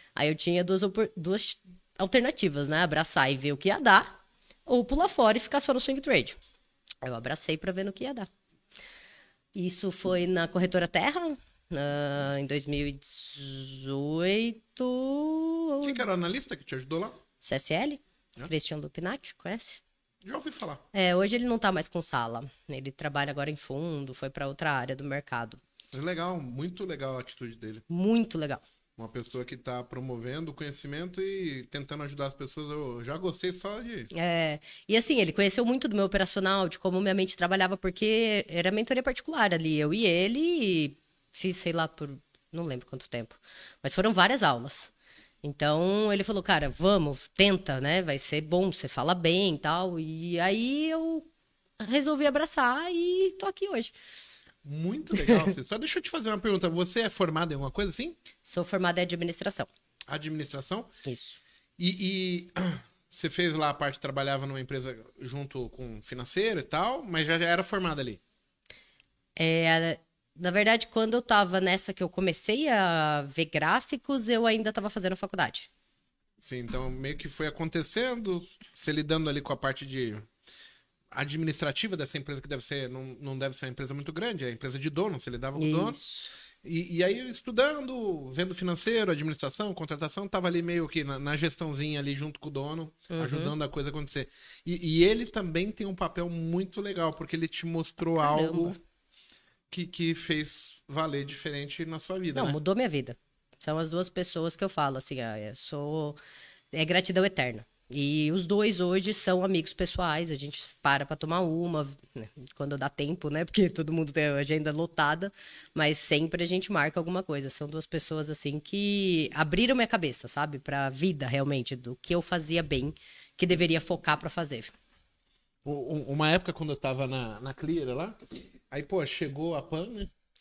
Aí eu tinha duas, duas alternativas, né? Abraçar e ver o que ia dar, ou pular fora e ficar só no swing trade. Eu abracei pra ver no que ia dar. Isso foi na corretora Terra, na- em 2018. Quem que era o analista que te ajudou lá? CSL? É. Christian Lupinati, conhece? Já ouvi falar. É, hoje ele não tá mais com sala. Ele trabalha agora em fundo, foi pra outra área do mercado. Legal, muito legal a atitude dele. Muito legal. Uma pessoa que tá promovendo o conhecimento e tentando ajudar as pessoas. Eu já gostei só de. É, e assim, ele conheceu muito do meu operacional, de como minha mente trabalhava, porque era mentoria particular ali, eu e ele, e fiz, sei lá, por não lembro quanto tempo, mas foram várias aulas. Então ele falou, cara, vamos, tenta, né? Vai ser bom, você fala bem e tal. E aí eu resolvi abraçar e tô aqui hoje. Muito legal. Só deixa eu te fazer uma pergunta. Você é formado em alguma coisa assim? Sou formada em administração. Administração? Isso. E, e você fez lá a parte, trabalhava numa empresa junto com financeiro e tal, mas já era formada ali. É, na verdade, quando eu tava nessa que eu comecei a ver gráficos, eu ainda tava fazendo faculdade. Sim, então meio que foi acontecendo, você lidando ali com a parte de administrativa dessa empresa que deve ser, não, não deve ser uma empresa muito grande, é empresa de dono, você lidava com o dono. Isso. E, e aí, estudando, vendo financeiro, administração, contratação, tava ali meio que na, na gestãozinha ali junto com o dono, Uhum. ajudando a coisa a acontecer. E, e ele também tem um papel muito legal, porque ele te mostrou Caramba. algo que, que fez valer diferente na sua vida, Não, né? mudou minha vida. São as duas pessoas que eu falo, assim, ah, eu sou. É gratidão eterna. E os dois hoje são amigos pessoais, a gente para pra tomar uma, né, quando dá tempo, né? Porque todo mundo tem a agenda lotada, mas sempre a gente marca alguma coisa. São duas pessoas, assim, que abriram minha cabeça, sabe? Pra vida, realmente, do que eu fazia bem, que deveria focar pra fazer. Uma época, quando eu tava na, na Clear lá, aí, pô, chegou a PAN, né?